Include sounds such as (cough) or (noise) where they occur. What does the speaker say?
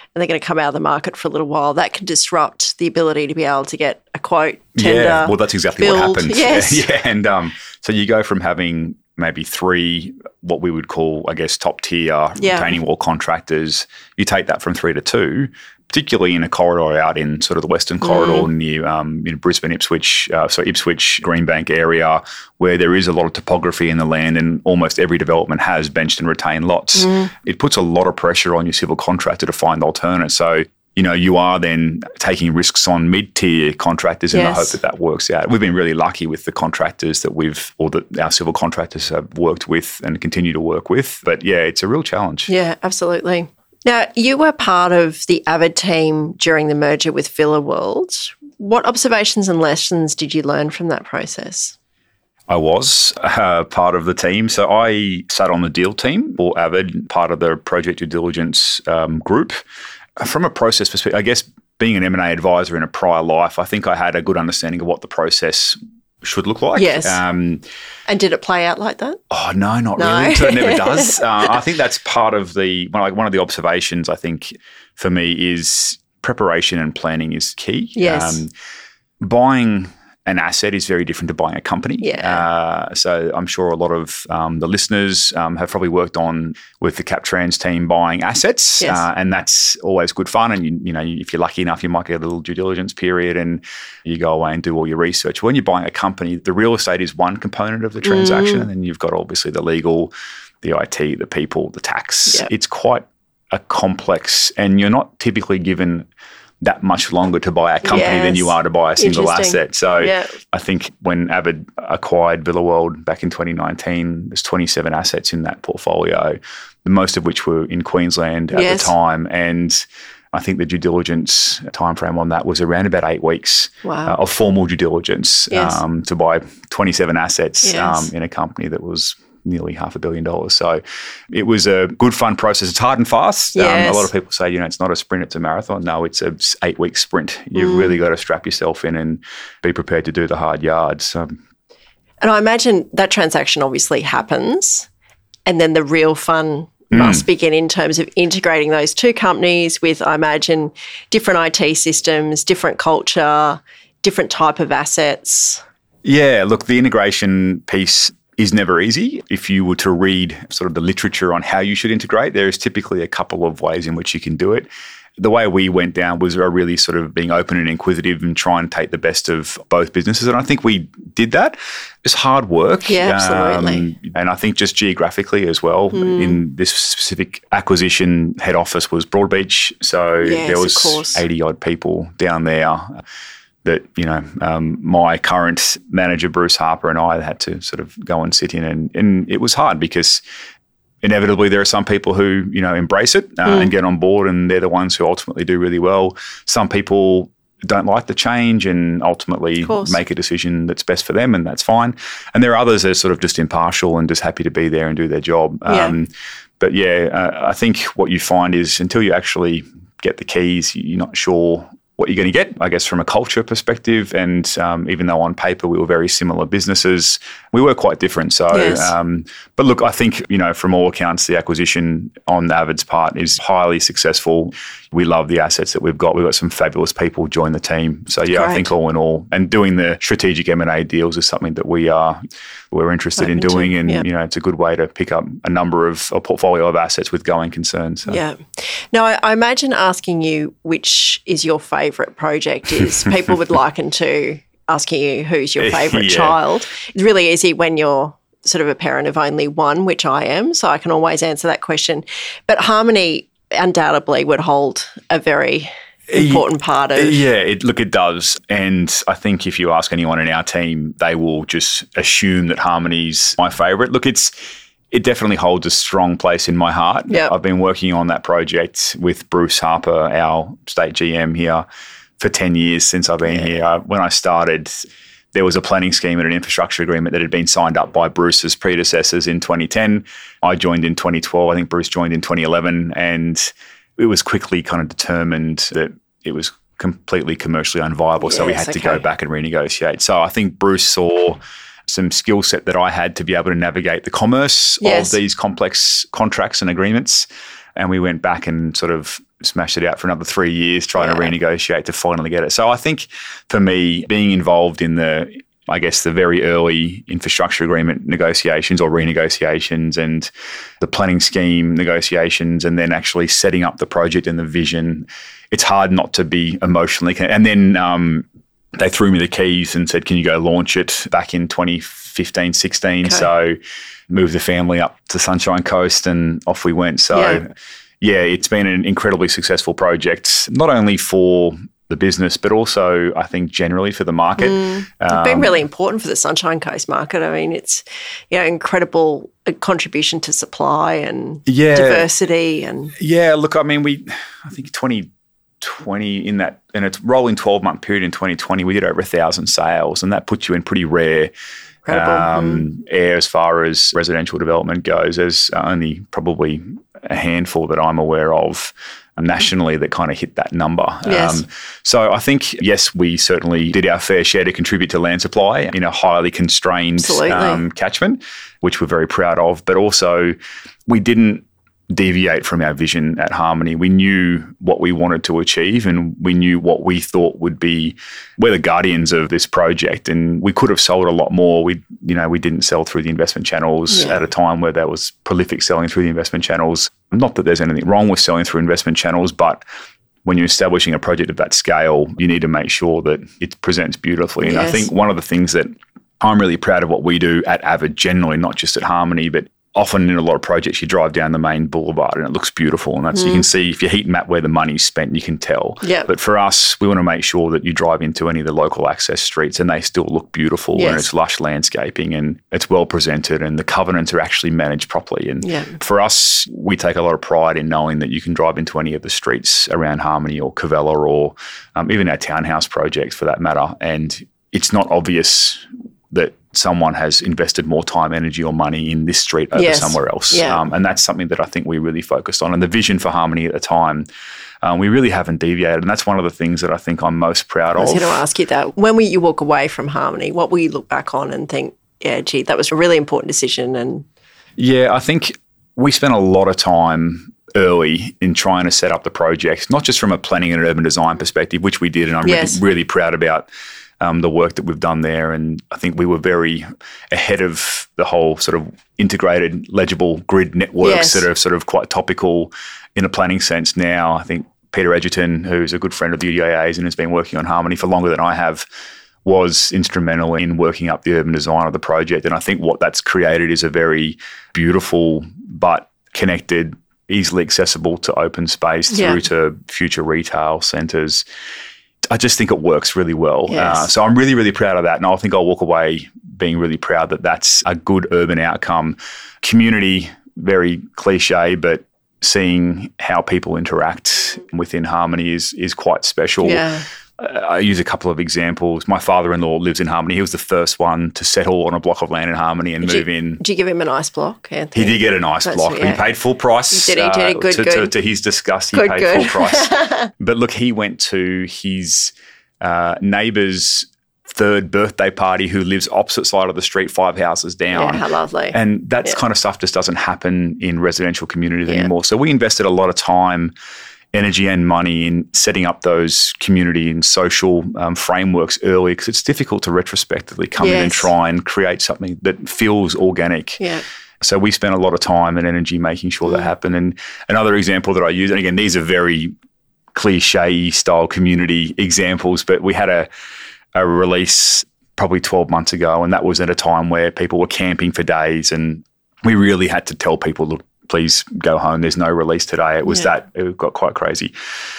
and they're going to come out of the market for a little while, that can disrupt the ability to be able to get a quote, tender. yeah, well, that's exactly what build. happened. (laughs) Yes. yeah, and um, so you go from having maybe three, what we would call, I guess, top tier Yeah. retaining wall contractors. You take that from three to two, particularly in a corridor out in sort of the western corridor near um, in Brisbane, Ipswich, uh, so Ipswich, Greenbank area, where there is a lot of topography in the land, and almost every development has benched and retained lots. It puts a lot of pressure on your civil contractor to find alternates. So you know, you are then taking risks on mid-tier contractors in the hope that that works out. We've been really lucky with the contractors that we've, or that our civil contractors have worked with and continue to work with. But yeah, it's a real challenge. Yeah, absolutely. Now, you were part of the Avid team during the merger with Villa World. What observations and lessons did you learn from that process? I was uh, part of the team. So I sat on the deal team for Avid, part of the project due diligence um, group. From a process perspective, I guess being an M&A advisor in a prior life, I think I had a good understanding of what the process should look like. Yes. Um, And did it play out like that? Oh no, not No. really. It never does. (laughs) Uh, I think that's part of the one. Like one of the observations I think for me is preparation and planning is key. Um, Yes. buying an asset is very different to buying a company. Yeah. Uh, so I'm sure a lot of um, the listeners um, have probably worked on with the CapTrans team buying assets, Yes. uh, and that's always good fun. And you, you know, if you're lucky enough, you might get a little due diligence period, and you go away and do all your research. When you're buying a company, the real estate is one component of the transaction, and then you've got obviously the legal, the IT, the people, the tax. Yeah. It's quite a complex, and you're not typically given that much longer to buy a company than you are to buy a single asset. So Yeah. I think when Avid acquired Villa World back in 2019, there's 27 assets in that portfolio, the most of which were in Queensland at Yes. the time. And I think the due diligence timeframe on that was around about eight weeks Wow. uh, of formal due diligence Yes. um, to buy 27 assets Yes. um, in a company that was nearly half a billion dollars. So it was a good, fun process. It's hard and fast. Yes. Um, a lot of people say, you know, it's not a sprint, it's a marathon. No, it's a eight week sprint. You've Mm. really got to strap yourself in and be prepared to do the hard yards. Um, And I imagine that transaction obviously happens, and then the real fun Hmm. must begin in terms of integrating those two companies with, I imagine, different IT systems, different culture, different type of assets. Yeah, look, the integration piece is never easy. If you were to read sort of the literature on how you should integrate, there is typically a couple of ways in which you can do it. The way we went down was a really sort of being open and inquisitive and try and take the best of both businesses. And I think we did that. It's hard work. Yeah, absolutely. Hmm. Um, and I think just geographically as well, in this specific acquisition, head office was Broadbeach. So Yes, there was 80 odd people down there that you know um, my current manager Bruce Harper and I had to sort of go and sit in and and it was hard because inevitably there are some people who you know embrace it uh, Mm. and get on board and they're the ones who ultimately do really well some people don't like the change and ultimately make a decision that's best for them and that's fine and there are others that are sort of just impartial and just happy to be there and do their job Yeah. um, but yeah uh, I think what you find is until you actually get the keys you're not sure what you're going to get, I guess, from a culture perspective. And um, even though on paper we were very similar businesses, we were quite different. So, Yes. um, but look, I think, you know, from all accounts, the acquisition on Avid's part is highly successful. We love the assets that we've got. We've got some fabulous people join the team. So, yeah, I think all in all, and doing the strategic M&A deals is something that we are, we're interested in to, doing. and, yeah. you know, it's a good way to pick up a number of a portfolio of assets with going concerns. So. Yeah. Now, I, I imagine asking you which is your favourite project is (laughs) people would liken to asking you who's your (laughs) favourite Yeah. child. It's really easy when you're sort of a parent of only one, which I am, so I can always answer that question. But Harmony undoubtedly would hold a very important part of. Yeah, it, look, it does. And I think if you ask anyone in our team, they will just assume that Harmony's my favourite. Look, it's it definitely holds a strong place in my heart. Yep. I've been working on that project with Bruce Harper, our state GM here, for 10 years since I've been yeah. here. When I started, there was a planning scheme and an infrastructure agreement that had been signed up by Bruce's predecessors in 2010. I joined in 2012. I think Bruce joined in 2011. And it was quickly kind of determined that it was completely commercially unviable. Yes, so we had okay. to go back and renegotiate. So I think Bruce saw some skill set that I had to be able to navigate the commerce yes. of these complex contracts and agreements. And we went back and sort of smashed it out for another three years, trying yeah. to renegotiate to finally get it. So I think for me, being involved in the I guess the very early infrastructure agreement negotiations or renegotiations and the planning scheme negotiations and then actually setting up the project and the vision. It's hard not to be emotionally connected. And then um, they threw me the keys and said, Can you go launch it back in 2015, 16? Okay. So moved the family up to Sunshine Coast and off we went. So, yeah. Yeah, it's been an incredibly successful project, not only for the business, but also I think generally for the market. Mm. Um, it's been really important for the Sunshine Coast market. I mean, it's you know incredible uh, contribution to supply and yeah, diversity and yeah. Look, I mean, we I think twenty 20 in that in a rolling 12 month period in 2020 we did over a thousand sales and that puts you in pretty rare um, mm. air as far as residential development goes there's only probably a handful that i'm aware of nationally that kind of hit that number. Yes. Um, so I think, yes, we certainly did our fair share to contribute to land supply in a highly constrained um, catchment, which we're very proud of. But also, we didn't deviate from our vision at Harmony. We knew what we wanted to achieve and we knew what we thought would be we're the guardians of this project and we could have sold a lot more. We you know, we didn't sell through the investment channels yeah. at a time where there was prolific selling through the investment channels. Not that there's anything wrong with selling through investment channels, but when you're establishing a project of that scale, you need to make sure that it presents beautifully. And yes. I think one of the things that I'm really proud of what we do at Avid generally, not just at Harmony, but often in a lot of projects you drive down the main boulevard and it looks beautiful and that's mm. you can mm. see if you heat map where the money's spent you can tell yep. but for us we want to make sure that you drive into any of the local access streets and they still look beautiful yes. and it's lush landscaping and it's well presented and the covenants are actually managed properly and yeah. for us we take a lot of pride in knowing that you can drive into any of the streets around harmony or Covella or um, even our townhouse projects for that matter and it's not obvious that someone has invested more time, energy, or money in this street over yes. somewhere else. Yeah. Um, and that's something that I think we really focused on. And the vision for Harmony at the time, um, we really haven't deviated. And that's one of the things that I think I'm most proud of. I was going to ask you that. When will you walk away from Harmony? What will you look back on and think, yeah, gee, that was a really important decision? And yeah, I think we spent a lot of time early in trying to set up the project, not just from a planning and urban design perspective, which we did, and I'm yes. really, really proud about um, the work that we've done there. And I think we were very ahead of the whole sort of integrated, legible grid networks yes. that are sort of quite topical in a planning sense now. I think Peter Edgerton, who's a good friend of the UDIA's and has been working on Harmony for longer than I have, was instrumental in working up the urban design of the project. And I think what that's created is a very beautiful but connected, easily accessible to open space yeah. through to future retail centres I just think it works really well. Yes. Uh, so I'm really, really proud of that. And I think I'll walk away being really proud that that's a good urban outcome. Community, very cliche, but seeing how people interact within harmony is is quite special. Yeah. Uh, I use a couple of examples. My father-in-law lives in Harmony. He was the first one to settle on a block of land in Harmony and did move you, in. Did you give him a nice block, Anthony? He did get a nice That's block. Yeah. He paid full price. Did he? Did he? Good, uh, to, good. To, to, his disgust, he good, paid good. full price. (laughs) but look, he went to his uh, neighbour's third birthday party who lives opposite side of the street, five houses down. Yeah, how lovely. And that yeah. kind of stuff just doesn't happen in residential communities yeah. anymore. So we invested a lot of time energy and money in setting up those community and social um, frameworks early because it's difficult to retrospectively come yes. in and try and create something that feels organic. Yeah. So we spent a lot of time and energy making sure mm. that happened. And another example that I use, and again, these are very cliche style community examples, but we had a, a release probably 12 months ago. And that was at a time where people were camping for days. And we really had to tell people, look, please go home. There's no release today. It was yeah. that, it got quite crazy.